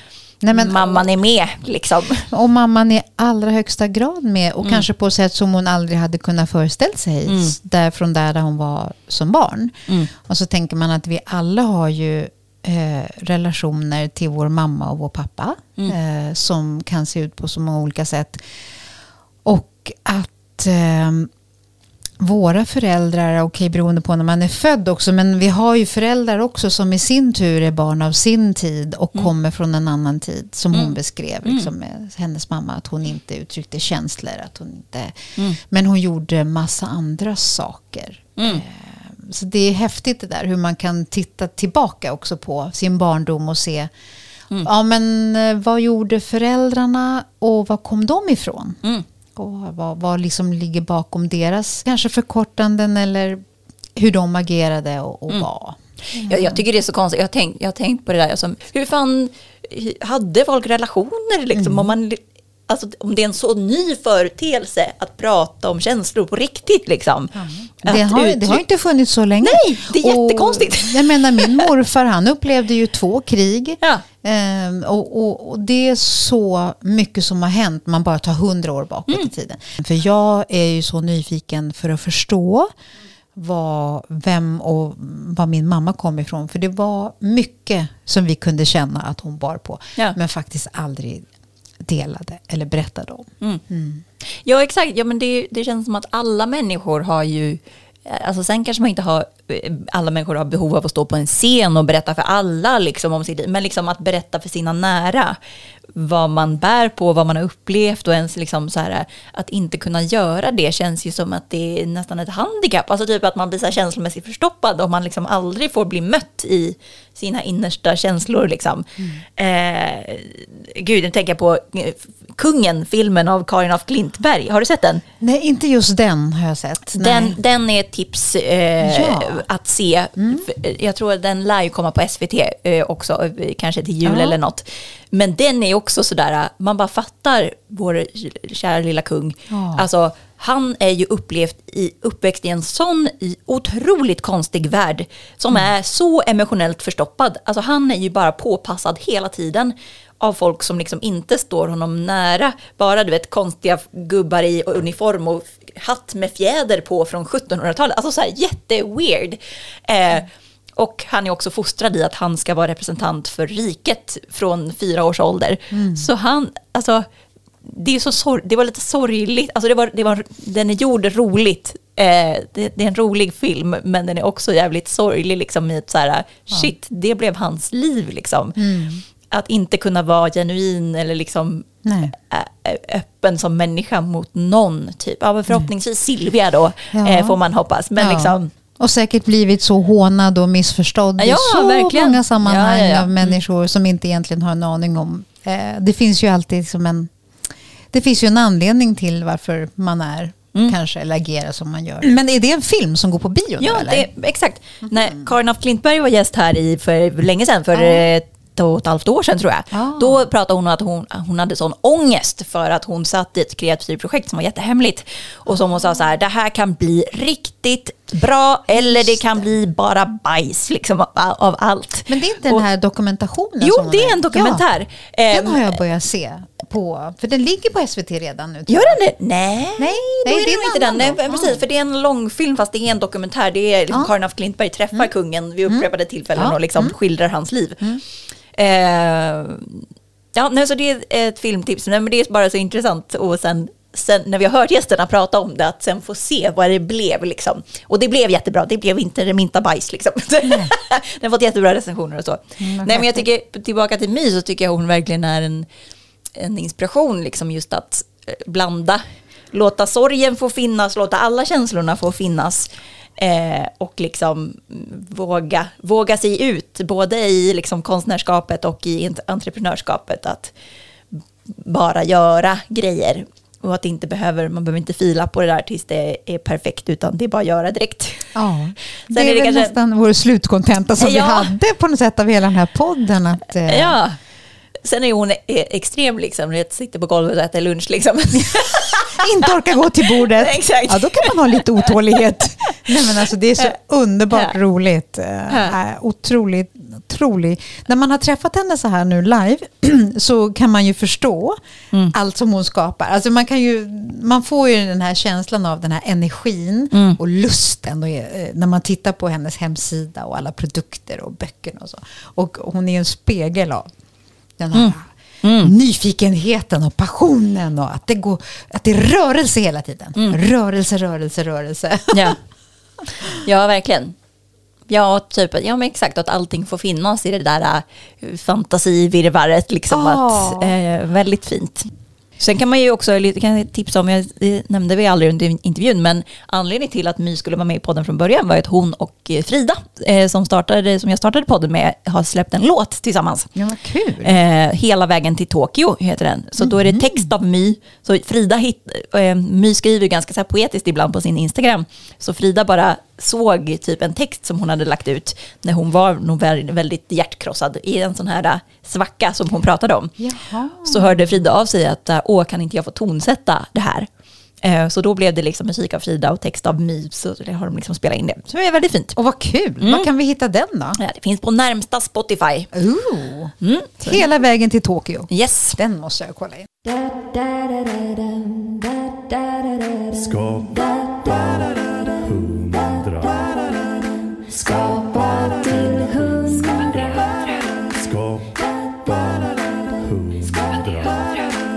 Nej, men, mamman är med. Liksom. Och mamman i allra högsta grad med och kanske på ett sätt som hon aldrig hade kunnat föreställa sig Mm. där från där, där hon var som barn. Mm. Och så tänker man att vi alla har ju eh, relationer till vår mamma och vår pappa eh, som kan se ut på så många olika sätt. Och att eh, våra föräldrar, okej beroende på när man är född också, men vi har ju föräldrar också som i sin tur är barn av sin tid och kommer från en annan tid. Som hon beskrev, liksom, med hennes mamma, att hon inte uttryckte känslor. Att hon inte, Men hon gjorde massa andra saker. Eh, Så det är häftigt det där, hur man kan titta tillbaka också på sin barndom och se Ja, men eh, vad gjorde föräldrarna och var kom de ifrån? Mm. Och vad, vad liksom ligger bakom deras kanske förkortanden eller hur de agerade och, och var. Jag, jag tycker det är så konstigt. Jag har tänkt, jag har tänkt på det där. Alltså, hur fan hade folk relationer? Liksom, om, man, alltså, om det är en så ny företeelse att prata om känslor på riktigt. Liksom. Det Att har, det uttryck- har inte funnits så länge. Nej, det är jättekonstigt. Och, jag menar min morfar han upplevde ju två krig. Ja. Ehm, och, och, och det är så mycket som har hänt, man bara tar hundra år bakåt Mm. i tiden. För jag är ju så nyfiken för att förstå vad, vem och var min mamma kom ifrån. För det var mycket som vi kunde känna att hon bar på. Ja. Men faktiskt aldrig delade eller berättade om. Ja, exakt. Ja, men det, det känns som att alla människor har ju... Alltså sen kanske man inte har... Alla människor har behov av att stå på en scen och berätta för alla liksom, om sitt liv. Men liksom att berätta för sina nära vad man bär på, vad man har upplevt och ens liksom så här, att inte kunna göra det känns ju som att det är nästan ett handikapp. Alltså typ att man blir så här känslomässigt förstoppad om man liksom aldrig får bli mött i sina innersta känslor. Liksom. Eh, gud, nu tänker jag på eh, Kungen, filmen av Karin af Klintberg. Har du sett den? Nej, inte just den har jag sett. Den, Nej. den är ett tips eh, Ja. att se. F- Jag tror att den lär ju komma på SVT eh, också, eh, kanske till jul Ja. eller något. Men den är också sådär, eh, man bara fattar vår kära lilla kung. Ja. Alltså, han är ju upplevt i, uppväxt i en sån otroligt konstig värld som är så emotionellt förstoppad. Alltså han är ju bara påpassad hela tiden av folk som liksom inte står honom nära. Bara du vet konstiga gubbar i uniform och hatt med fjäder på från 1700-talet. Alltså så här jätteweird. Eh, och han är också fostrad i att han ska vara representant för riket från fyra års ålder. Så han, alltså, det, är så sor- det var lite sorgligt, alltså det var, det var, den är gjord roligt. Eh, det, det är en rolig film, men den är också jävligt sorglig liksom i ett så här, shit, det blev hans liv liksom. Att inte kunna vara genuin eller liksom Nej. öppen som människa mot någon typ. Ja, men förhoppningsvis Silvia då, Ja. eh, får man hoppas. Men Ja. liksom, Och säkert blivit så hånad och missförstådd i Ja, så verkligen. många sammanhang Ja, ja, ja. av människor som inte egentligen har en aning om. Eh, det finns ju alltid som en... Det finns ju en anledning till varför man är kanske eller agerar som man gör. Men är det en film som går på bio nu Ja, eller? det, exakt. När Karin af Klintberg var gäst här i för länge sedan, för ett och ett halvt år sedan tror jag. Ja. Då pratade hon om att hon, hon hade sån ångest för att hon satt i ett kreativt projekt som var jättehemligt. Och som hon sa så här, det här kan bli riktigt bra eller det kan bli bara bajs liksom, av, av allt. Men det är inte den här dokumentationen Jo, som det är en dokumentär. Ja, den Ehm, har jag börjat se på, för den ligger på SVT redan nu. Gör den det? Nej, Nej, då nej, är det, är inte den. Nej, precis, för det är en långfilm fast det är en dokumentär. Det är liksom Ja. Karin af Klintberg träffar kungen vid upprepade tillfällen Ja. och liksom skildrar hans liv. Eh, ja, nej, så det är ett filmtips, nej, men det är bara så intressant. Och sen, sen när vi har hört gästerna prata om det, att sen få se vad det blev. Liksom. Och det blev jättebra, det blev inte det minsta bajs. Liksom. Den har fått jättebra recensioner och så. nej, men jag tycker, tillbaka till My, så tycker jag hon verkligen är en, en inspiration, liksom just att eh, blanda, låta sorgen få finnas, låta alla känslorna få finnas. Eh, och liksom våga, våga sig ut, både i liksom konstnärskapet och i ent- entreprenörskapet. Att bara göra grejer. Och att inte behöver, man behöver inte fila på det där tills det är perfekt, utan det är bara att göra direkt. Ja, Sen det är, är det väl kanske- nästan vår slutkontenta som vi Ja. hade på något sätt av hela den här podden. Att, eh, Ja. Sen är hon e- extrem, liksom, vet, sitter på golvet och äter lunch. Liksom. inte orkar gå till bordet. Exakt. Ja, då kan man ha lite otålighet. Nej, men alltså, det är så underbart Ja. roligt. Eh, äh, otroligt, otroligt. När man har träffat henne så här nu live så kan man ju förstå Mm. allt som hon skapar. Alltså man, kan ju, man får ju den här känslan av den här energin Mm. och lusten och, eh, när man tittar på hennes hemsida och alla produkter och böckerna och så. Och hon är en spegel av den här nyfikenheten och passionen och att det, går, att det är rörelse hela tiden. Rörelse, rörelse, rörelse. Ja. ja, verkligen. Ja, typ, ja men exakt, att allting får finnas i det där äh, fantasivirvaret. Liksom, Ja. att, eh, väldigt fint. Sen kan man ju också kan jag tipsa om, jag, nämnde vi aldrig under intervjun, men anledningen till att My skulle vara med i podden från början var att hon och eh, Frida, eh, som, startade, som jag startade podden med, har släppt en låt tillsammans. Ja, vad kul. Eh, Hela vägen till Tokyo heter den. Så då är det text av My. Så Frida hit, My skriver ganska så poetiskt ibland på sin Instagram. Så Frida bara såg typ en text som hon hade lagt ut när hon var väldigt hjärtkrossad i en sån här äh, svacka som hon pratade om. Jaha. Så hörde Frida av sig att äh, åh, kan inte jag få tonsätta det här? Eh, så då blev det liksom musik av Frida och text av My, så har de liksom spelat in det. Så det är väldigt fint. Och vad kul! Mm. Var kan vi hitta den då? Ja, det finns på närmsta Spotify. Ooh. Mm. Hela vägen till Tokyo. Yes. Den måste jag kolla in. Skapa